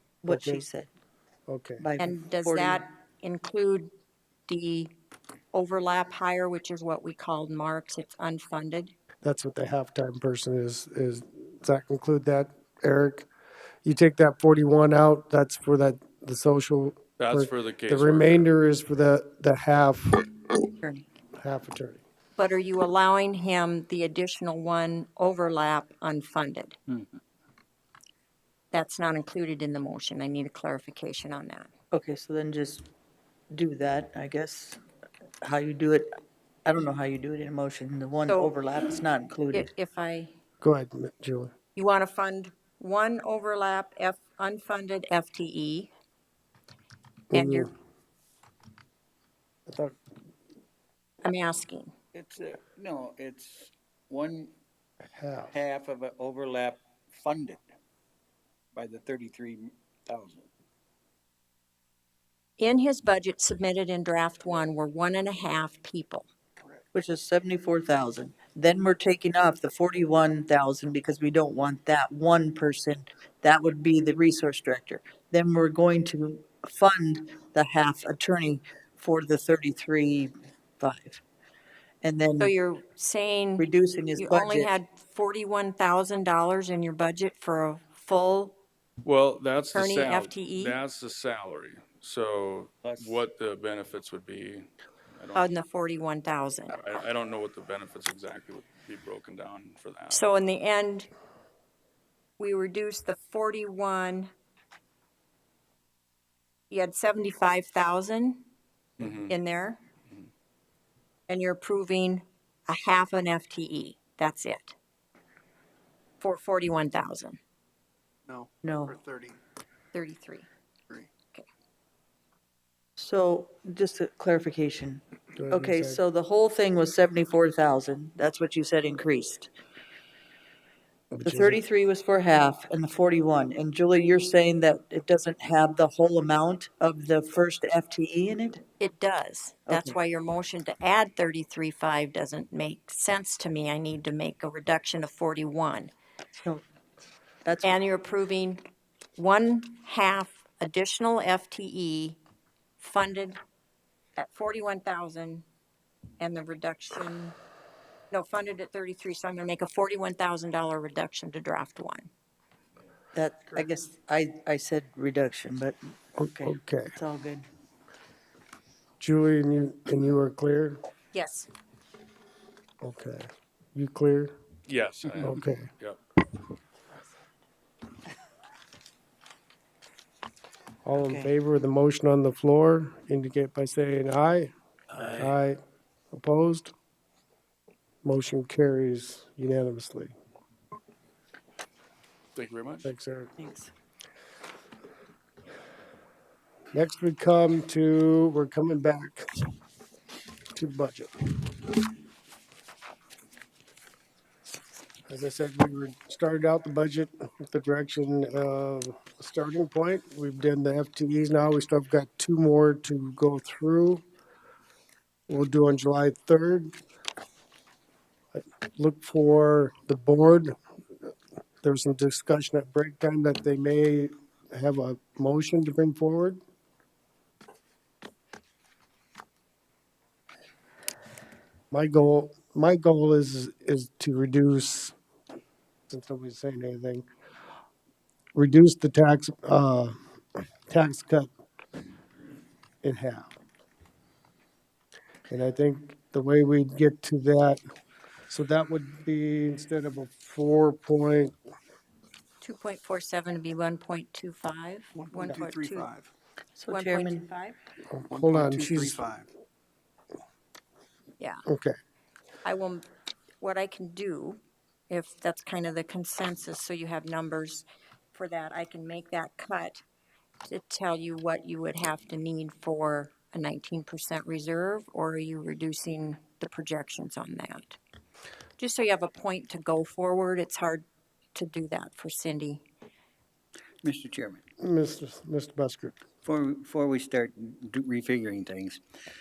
what Okay. she said. okay. by And does 40. that include the overlap hire, which is what we called marks, it's unfunded? That's what the halftime person is, is, does that conclude that, Eric? You take that forty-one out, that's for that, the social. That's for the The caseworker. remainder is for the, the half, Attorney. half attorney. But are you allowing him the additional one overlap unfunded? That's not included in the motion. I need a clarification on that. Okay, so then just do that, I guess. How you do it, I don't know how you do it in a motion. The one So- overlap is not If, included. if I, Go ahead, Julie. you want to fund one overlap F, unfunded FTE? And you're, Mm. I thought I'm asking, It's, uh, no, it's one half, half of an overlap funded by the thirty-three thousand. in his budget submitted in draft one were one and a half people. Which is seventy-four thousand. Then we're taking off the forty-one thousand because we don't want that one person. That would be the resource director. Then we're going to fund the half attorney for the thirty-three five. And then So you're saying reducing Mm. his you only budget. had forty-one thousand dollars in your budget for a full Well, that's the Attorney E? sal- FTE? That's the salary. So Plus- what the benefits would be, on the forty-one thousand? I, I don't know what the benefits exactly would be broken down for that. So in the end, we reduced the forty-one. You had seventy-five thousand in there. And you're approving a half an FTE. That's it. For forty-one thousand, No, No. for thirty. thirty-three. So just a clarification. go ahead and Okay, say- so the whole thing was seventy-four thousand. That's what you said increased. The is a- thirty-three was for half and the forty-one. And Julie, you're saying that it doesn't have the whole amount of the first FTE in it? It does. That's Okay. why your motion to add thirty-three five doesn't make sense to me. I need to make a reduction of forty-one. So That's, And you're approving one half additional FTE funded at forty-one thousand and the reduction, no, funded at thirty-three, so I'm gonna make a forty-one thousand dollar reduction to draft one. that, I guess, I, I said reduction, but, okay, Okay, it's all good. Julie, and you, and you are clear? Yes. Okay. You clear? Yes, I am. Okay. Yep. All in Okay. favor of the motion on the floor indicate by saying aye. Aye. Opposed? Motion carries unanimously. Thank you very much. Thanks, Eric. Thanks. Next we come to, we're coming back to budget. As I said, we were, started out the budget with the direction of a starting point. We've done the FTEs now. We still have got two more to go through. We'll do on July third. Look for the board. There was some discussion at break time that they may have a motion to bring forward. My goal, my goal is, is to reduce, since nobody's saying anything, reduce the tax, uh, tax cut in half. And I think the way we'd get to that, so that would be instead of a four point, Two point four seven would be one point two five. One, two, three, five. So One point Chairman, two five? hold on, 1.235. she's, Yeah. okay. I will, what I can do, if that's kind of the consensus, so you have numbers for that, I can make that cut to tell you what you would have to need for a nineteen percent reserve, or are you reducing the projections on that? Just so you have a point to go forward, it's hard to do that for Cindy. Mr. Chairman, Mr. Mr. Busker. before, before we start do- refiguring things,